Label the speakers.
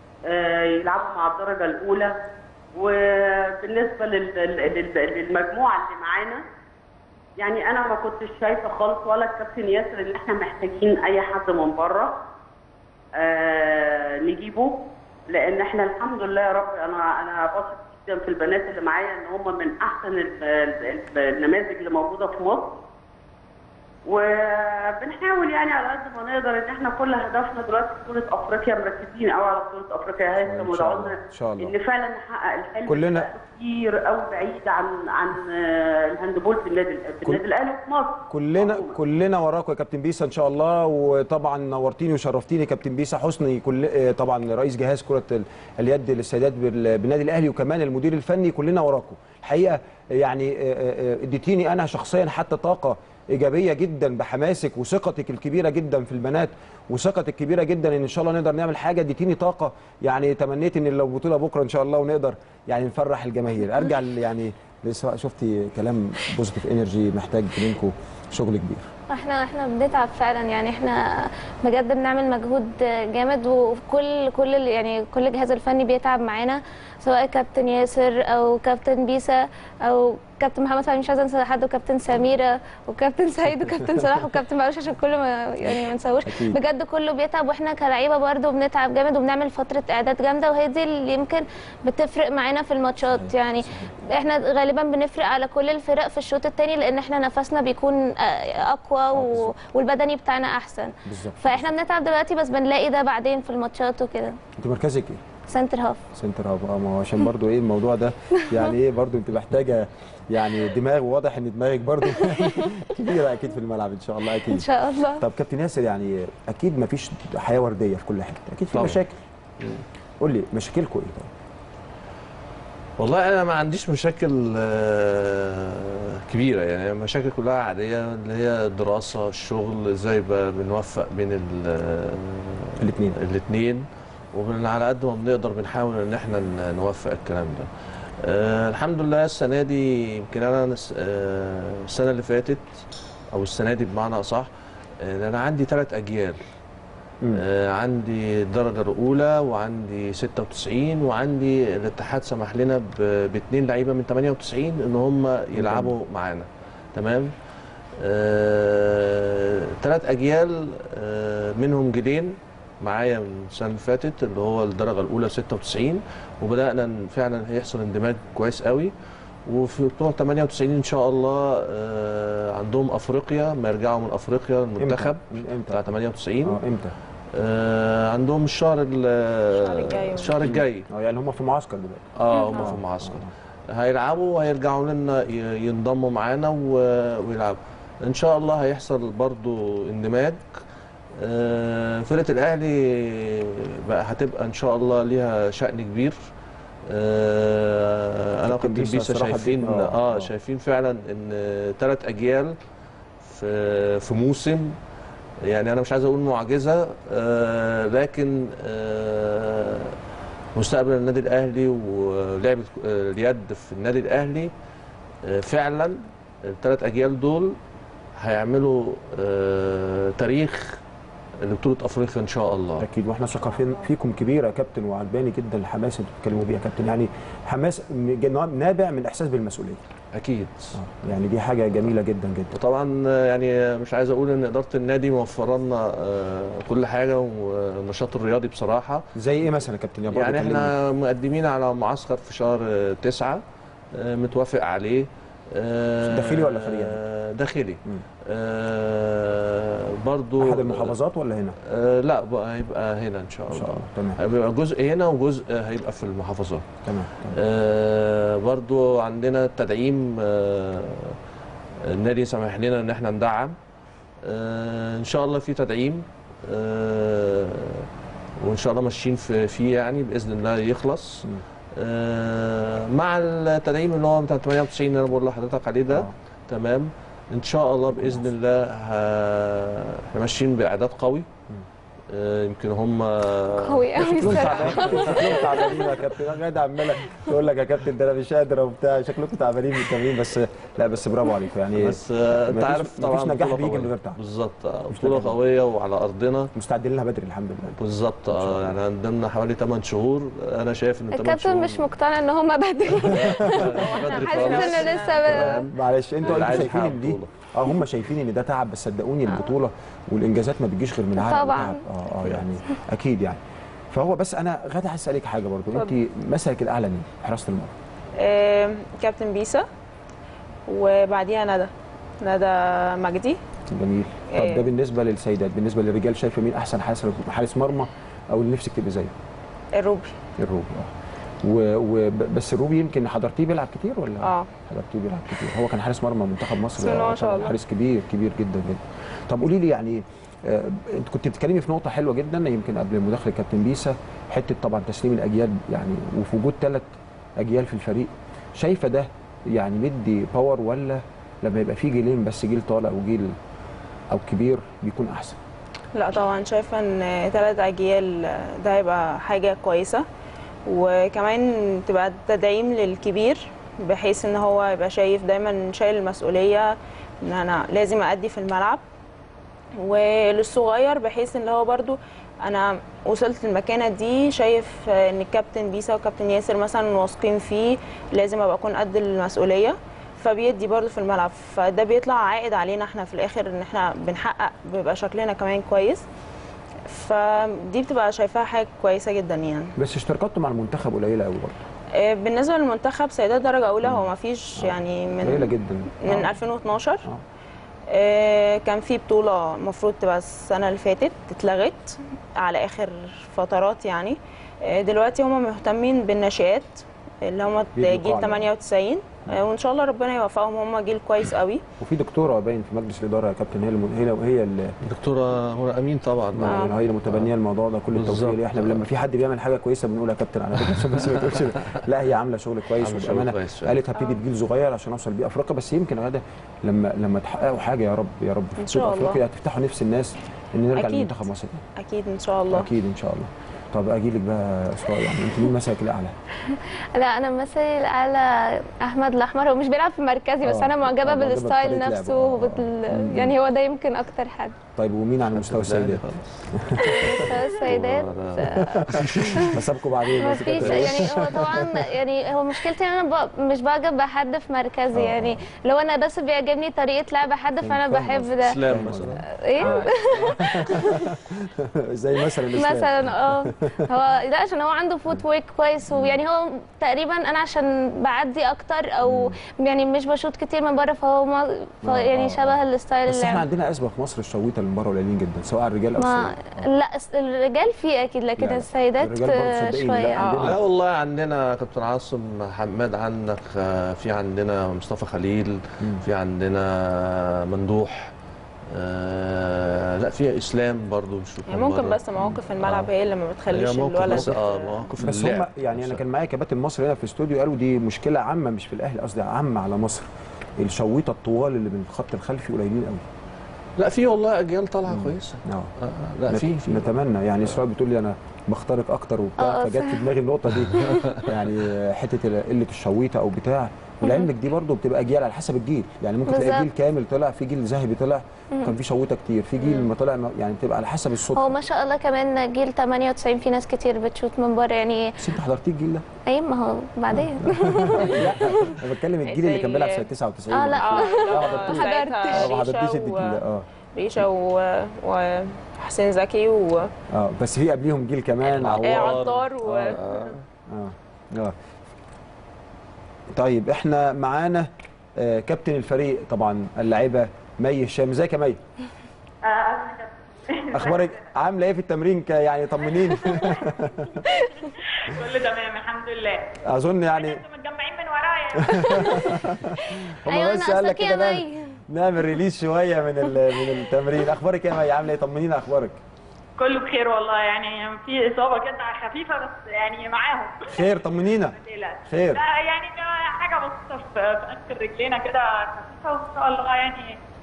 Speaker 1: يلعبوا مع الدرجة الأولى. وبالنسبة لل- لل- لل- للمجموعة اللي معانا يعني أنا ما كنتش شايفة خالص ولا الكابتن ياسر إن إحنا محتاجين أي حد من بره آه نجيبه لأن إحنا الحمد لله يا رب أنا أنا واثق جدا في البنات اللي معايا إن هم من أحسن ال- ال- النماذج اللي موجودة في مصر. وبنحاول يعني على قد ما نقدر إن إحنا كل هدفنا دلوقتي بطولة أفريقيا مركزين قوي على
Speaker 2: بطولة أفريقيا. الله،
Speaker 1: ودعونا
Speaker 2: إن شاء الله.
Speaker 1: إن فعلا نحقق الحلم
Speaker 2: كلنا-
Speaker 1: كتير قوي بعيد عن عن الهاندبول في النادي في
Speaker 2: كل-
Speaker 1: النادي الأهلي وفي مصر.
Speaker 2: كلنا
Speaker 1: عموماً.
Speaker 2: كلنا وراكم يا كابتن بيسا إن شاء الله. وطبعا نورتيني وشرفتيني كابتن بيسا حسني كل آه، طبعا رئيس جهاز كرة ال- اليد للسيدات بال- بالنادي الأهلي وكمان المدير الفني. كلنا وراكم. الحقيقة يعني آه، آه، اديتيني أنا شخصيا حتى طاقة إيجابية جدا بحماسك وثقتك الكبيرة جدا في البنات وثقتك الكبيرة جدا إن ان شاء الله نقدر نعمل حاجة. اديتيني طاقة. يعني تمنيت إن لو بطولة بكرة إن شاء الله ونقدر يعني نفرح الجماهير. أرجع يعني لسه شفتي كلام بوزيتيف انرجي محتاج منكم شغل كبير.
Speaker 3: إحنا إحنا بنتعب فعلا. يعني إحنا بجد بنعمل مجهود جامد وكل كل يعني كل الجهاز الفني بيتعب معانا سواء كابتن ياسر أو كابتن بيسا أو كابتن محمد فهمي مش عايزة أنسى حد وكابتن سميرة وكابتن سعيد وكابتن صلاح وكابتن معلش عشان كل ما يعني ما نسويش
Speaker 2: أكيد.
Speaker 3: بجد كله بيتعب وإحنا كلعيبة برده بنتعب جامد وبنعمل فترة إعداد جامدة وهي دي اللي يمكن بتفرق معانا في الماتشات. يعني إحنا غالبا بنفرق على كل الفرق في الشوط الثاني لأن إحنا نفسنا بيكون آه، أقوى و...
Speaker 2: بالظبط.
Speaker 3: والبدني بتاعنا
Speaker 2: أحسن.
Speaker 3: فإحنا بنتعب دلوقتي بس بنلاقي ده بعدين في الماتشات وكده.
Speaker 2: انت مركزك إيه؟
Speaker 3: سنتر هاف.
Speaker 2: سنتر هاف آه ما هو عشان برضو إيه الموضوع ده؟ يعني إيه برضو أنت محتاجة يعني دماغ واضح إن دماغك برضو كبيرة أكيد في الملعب إن شاء الله
Speaker 3: إن
Speaker 2: أكيد
Speaker 3: شاء الله.
Speaker 2: طب كابتن ياسر يعني أكيد ما فيش حياة وردية في كل حتة أكيد في
Speaker 4: طبعا.
Speaker 2: مشاكل. قول لي مشاكلكم إيه؟ طيب؟
Speaker 4: والله أنا ما عنديش مشاكل آه، كبيرة يعني مشاكل كلها عادية اللي هي دراسة الشغل إزاي بنوفق بين
Speaker 2: الاثنين
Speaker 4: الاثنين ومن على قد ما بنقدر بنحاول إن إحنا نوفق الكلام ده. آه الحمد لله السنة دي يمكن أنا آه السنة اللي فاتت أو السنة دي بمعنى أصح آه أنا عندي ثلاث أجيال. آه عندي الدرجة الأولى وعندي 96 وعندي الاتحاد سمح لنا باثنين لعيبة من 98 إن هم يلعبوا معانا. تمام؟ ثلاث أجيال آه منهم جيلين معايا من السنة اللي فاتت اللي هو الدرجة الأولى 96 وبدأنا فعلا يحصل اندماج كويس قوي. وفي بتوع 98 إن شاء الله آه عندهم أفريقيا ما يرجعوا من أفريقيا المنتخب
Speaker 2: إمتى؟
Speaker 4: بتاع 98
Speaker 2: آه إمتى؟
Speaker 4: آه عندهم الشهر ال-
Speaker 5: الشهر الجاي.
Speaker 4: الشهر الجاي.
Speaker 2: آه يعني هم في معسكر دلوقتي.
Speaker 4: آه هم في المعسكر هيلعبوا وهيرجعوا لنا ينضموا معانا ويلعبوا. إن شاء الله هيحصل برضو اندماج. آه، فرقة الأهلي بقى هتبقى إن شاء الله ليها شأن كبير آه،
Speaker 2: أنا
Speaker 4: وكابتن
Speaker 2: بيسا
Speaker 4: شايفين
Speaker 2: آه،
Speaker 4: آه
Speaker 2: آه.
Speaker 4: شايفين فعلا إن ثلاث أجيال في في موسم يعني أنا مش عايز أقول معجزة آه، لكن آه، مستقبل النادي الأهلي ولعبة آه، اليد في النادي الأهلي آه، فعلا الثلاث أجيال دول هيعملوا آه، تاريخ لبطوله أفريقيا إن شاء الله.
Speaker 2: أكيد. وإحنا ثقة فيكم كبيرة يا كابتن وعجباني جدا الحماس اللي بتتكلموا بيها يا كابتن. يعني حماس نابع من الاحساس بالمسؤولية.
Speaker 4: أكيد.
Speaker 2: آه، يعني دي حاجة جميلة جدا جدا.
Speaker 4: وطبعا يعني مش عايز أقول إن إدارة النادي موفرة لنا آه، كل حاجة والنشاط الرياضي بصراحة.
Speaker 2: زي إيه مثلا يا كابتن؟ يا
Speaker 4: يعني. إحنا مقدمين على معسكر في شهر تسعة آه، متوافق عليه. آه،
Speaker 2: داخلي ولا خارجي؟
Speaker 4: داخلي.
Speaker 2: مم.
Speaker 4: برضو
Speaker 2: أحد المحافظات ولا هنا؟
Speaker 4: آه، لا بقى هيبقى هنا إن شاء
Speaker 2: إن
Speaker 4: الله
Speaker 2: شاء الله. تمام.
Speaker 4: هيبقى جزء هنا وجزء هيبقى في المحافظات.
Speaker 2: تمام تمام.
Speaker 4: آه، برضو عندنا تدعيم آه، النادي سمح لنا إن إحنا ندعم. آه، إن شاء الله في تدعيم. آه، وإن شاء الله ماشيين في فيه يعني بإذن الله يخلص. آه، مع التدعيم اللي هو بتاع 98 اللي أنا بقول لحضرتك عليه ده. تمام. إن شاء الله بإذن الله إحنا ماشيين باعداد قوي. آه، يمكن هم
Speaker 3: قوي قوي
Speaker 2: شكلهم تعبانين. شكلهم تعبانين يا كابتن. أنا قاعد عماله تقول لك يا كابتن ده أنا مش قادر وبتاع. شكلكم تعبانين من التمرين بس لا بس برافو عليكم. يعني
Speaker 4: بس آه،
Speaker 2: أنت
Speaker 4: عارف طبعا
Speaker 2: مفيش نجاح بيجي من
Speaker 4: قوية.
Speaker 2: غير تعب.
Speaker 4: بالظبط. آه،
Speaker 2: بطولة.
Speaker 4: قوية وعلى أرضنا.
Speaker 2: مستعدين لها بدري الحمد لله.
Speaker 4: بالظبط. آه يعني عندنا حوالي 8 شهور. أنا شايف إن 8 شهور
Speaker 3: الكابتن مش مقتنع إن هم بدري.
Speaker 4: بدري
Speaker 3: حاسس
Speaker 4: خالص.
Speaker 3: انه لسه ب-
Speaker 2: معلش
Speaker 4: أنتوا
Speaker 2: شايفين ان دي. آه هم شايفين ان ده تعب بس صدقوني البطولة والانجازات ما بتجيش غير من عرق
Speaker 3: طبعاً.
Speaker 2: آه آه يعني أكيد يعني. فهو بس أنا غدا اسألك حاجة برضو. انت. مثلك الأعلى مين؟ حراسة المرمى.
Speaker 5: آه، كابتن بيسا وبعديها ندى. ندى مجدي.
Speaker 2: جميل. طب
Speaker 5: إيه.
Speaker 2: ده بالنسبة للسيدات بالنسبة للرجال شايفة مين أحسن حارس حارس مرمى أو اللي نفسك تبقى زيه؟
Speaker 5: الروبي.
Speaker 2: الروبي آه. و... و... ب- بس الروبي يمكن حضرتيه بيلعب كتير ولا؟
Speaker 5: آه.
Speaker 2: حضرتيه بيلعب كتير. هو كان حارس مرمى منتخب مصر
Speaker 5: بسم الله ما شاء الله.
Speaker 2: حارس كبير كبير جدا جدا. طب قولي لي يعني آه، انت كنت بتتكلمي في نقطة حلوة جدا يمكن قبل مداخلة كابتن بيسا حتة طبعا تسليم الأجيال يعني وفي وجود ثلاث أجيال في الفريق. شايفة ده يعني مدي باور ولا لما يبقى في جيلين بس جيل طالع وجيل أو كبير بيكون أحسن؟
Speaker 5: لا طبعا شايفة إن ثلاث أجيال ده هيبقى حاجة كويسة. وكمان تبقى تدعيم للكبير بحيث إن هو يبقى شايف دايما شايل المسؤولية إن أنا لازم ادي في الملعب. وللصغير بحيث إن هو برضو أنا وصلت المكانة دي شايف إن الكابتن بيسا وكابتن ياسر مثلا واثقين فيه لازم أبقى أكون قد المسؤولية. فبيدي برضه في الملعب. فده بيطلع عائد علينا إحنا في الآخر إن إحنا بنحقق بيبقى شكلنا كمان كويس. فدي بتبقى شايفاها حاجة كويسة جدا يعني.
Speaker 2: بس اشتراكاته مع المنتخب قليلة قوي برضه.
Speaker 5: آه، بالنسبة للمنتخب سيدات درجة أولى هو ما فيش يعني من
Speaker 2: قليلة جدا.
Speaker 5: من
Speaker 2: آه.
Speaker 5: 2012 آه، كان في بطولة المفروض تبقى السنة اللي فاتت اتلغت على آخر فترات يعني. آه، دلوقتي هم مهتمين بالناشئات. اللي هم جيل
Speaker 2: قاعدة.
Speaker 5: 98 آه، وإن شاء الله ربنا يوفقهم هم جيل كويس قوي
Speaker 2: وفي دكتورة باين في مجلس الإدارة يا كابتن هي. هي هي اللي
Speaker 4: دكتورة منى أمين طبعا
Speaker 2: يعني هي اللي متبنية الموضوع ده كل التوفيق. ليه إحنا لما في حد بيعمل حاجة كويسة بنقول يا كابتن على فكرة عشان بس ما تقولش لا هي
Speaker 4: عاملة شغل كويس وبامانه.
Speaker 2: قالت هبتدي بجيل صغير عشان أوصل بيه أفريقيا بس يمكن غدا لما لما تحققوا حاجة يا رب يا رب في. أفريقيا هتفتحوا نفس الناس إن نرجع
Speaker 5: أكيد.
Speaker 2: لمنتخب مصر تاني.
Speaker 5: أكيد إن شاء الله
Speaker 2: أكيد إن شاء الله طب أجي لك بقى اسراء يعني أنت مين مثلك الأعلى؟
Speaker 3: لا أنا مثلي الأعلى أحمد الأحمر هو مش بيلعب في مركزي بس
Speaker 2: آه.
Speaker 3: أنا
Speaker 2: آه،
Speaker 3: معجبة
Speaker 2: معجبة
Speaker 3: بالستايل. نفسه
Speaker 2: آه.
Speaker 3: وبال...
Speaker 2: مم.
Speaker 3: يعني هو ده يمكن أكتر حد
Speaker 2: طيب ومين على مستوى السيدات؟
Speaker 3: مستوى السيدات
Speaker 2: بسابكم بعدين
Speaker 3: ما
Speaker 2: بس
Speaker 3: فيش
Speaker 2: كده.
Speaker 3: يعني هو طبعا يعني هو مشكلتي إن أنا ب- مش بعجب بحد في مركزي
Speaker 2: آه.
Speaker 3: يعني لو أنا بس بيعجبني طريقة لعب حد
Speaker 2: فأنا
Speaker 3: بحب. ده
Speaker 4: إسلام مثلا
Speaker 3: إيه
Speaker 2: زي مثلا.
Speaker 3: مثلا آه هو لا عشان هو عنده فوت ورك كويس ويعني هو تقريبا أنا عشان بعدي أكتر أو يعني مش بشوط كتير من بره فهو
Speaker 2: آه،
Speaker 3: يعني
Speaker 2: آه،
Speaker 3: شبه الستايل
Speaker 2: بس
Speaker 3: إحنا
Speaker 2: عندنا ازمه في مصر الشويتة اللي من بره قليلين جدا سواء الرجال
Speaker 3: أو
Speaker 2: السيدات
Speaker 3: لا الرجال فيه
Speaker 2: أكيد
Speaker 3: لكن
Speaker 2: لا.
Speaker 3: السيدات شوية
Speaker 2: عندنا-
Speaker 4: لا والله عندنا كابتن عاصم حماد عندك آه، في عندنا مصطفى خليل
Speaker 2: مم.
Speaker 4: في عندنا مندوح آه لا في إسلام برضو بنشوف
Speaker 5: يعني ممكن
Speaker 4: بره.
Speaker 5: بس مواقف الملعب
Speaker 4: آه.
Speaker 5: هي اللي ما بتخليش الولد
Speaker 4: بس آه مواقف
Speaker 2: بس هم يعني
Speaker 4: أنا.
Speaker 2: كان معايا كباتن مصر هنا في الاستوديو قالوا دي مشكلة عامة مش في الأهلي قصدي عامة على مصر الشويطة الطوال اللي من الخط الخلفي قليلين قوي
Speaker 4: لا في والله أجيال طالعة كويسة.
Speaker 2: آه
Speaker 4: آه، آه، لا في في.
Speaker 2: نتمنى. يعني إسراء بتقول لي أنا بخترق أكتر وبتاع
Speaker 3: آه،
Speaker 2: فجت في دماغي النقطة دي. يعني حتة قلة الشويته أو بتاع. ولعلمك دي برضو بتبقى اجيال على حسب الجيل. يعني ممكن تلاقي جيل. كامل طلع في جيل ذهبي طلع كان في شويته كتير في جيل ما طلع يعني بتبقى على حسب
Speaker 3: هو
Speaker 2: الصدفه
Speaker 3: ما شاء الله كمان جيل 98 في ناس كتير بتشوت من بره يعني
Speaker 2: بس انت حضرتيه الجيل ده؟
Speaker 3: اي ما هو بعدين.
Speaker 2: لا أنا بتكلم الجيل اللي كان بيلعب سنة 99
Speaker 3: آه، لا.
Speaker 5: آه
Speaker 2: آه،
Speaker 5: لا،
Speaker 2: آه ما حضرتيش الجيل ده آه.
Speaker 5: ريشه و- وحسين زكي و
Speaker 2: آه بس في قبليهم جيل كمان
Speaker 5: آه،
Speaker 2: عوار.
Speaker 5: عطار و
Speaker 2: آه آه. آه. طيب إحنا معانا آه كابتن الفريق طبعا اللاعبه مي هشام. إزيك يا مي؟
Speaker 6: كابتن.
Speaker 2: أخبارك؟ عاملة إيه في التمرين يعني طمنيني
Speaker 6: كله تمام الحمد لله.
Speaker 2: أظن يعني
Speaker 6: أنتوا متجمعين من ورايا.
Speaker 2: هم
Speaker 3: أيوه
Speaker 2: بس
Speaker 3: أنا
Speaker 2: قال لك
Speaker 3: قصدك
Speaker 2: كده
Speaker 3: يا
Speaker 2: نعمل,
Speaker 3: مي.
Speaker 2: نعمل ريليز شوية من ال- من التمرين. أخبارك يا مي؟ عاملة إيه؟ طمنينا أخبارك.
Speaker 6: كله بخير والله يعني في إصابة كده خفيفة بس يعني معاهم.
Speaker 2: خير طمنينا. خير.
Speaker 6: لا يعني حاجة بسيطة في اخر رجلينا كده خفيفة وإن شاء الله يعني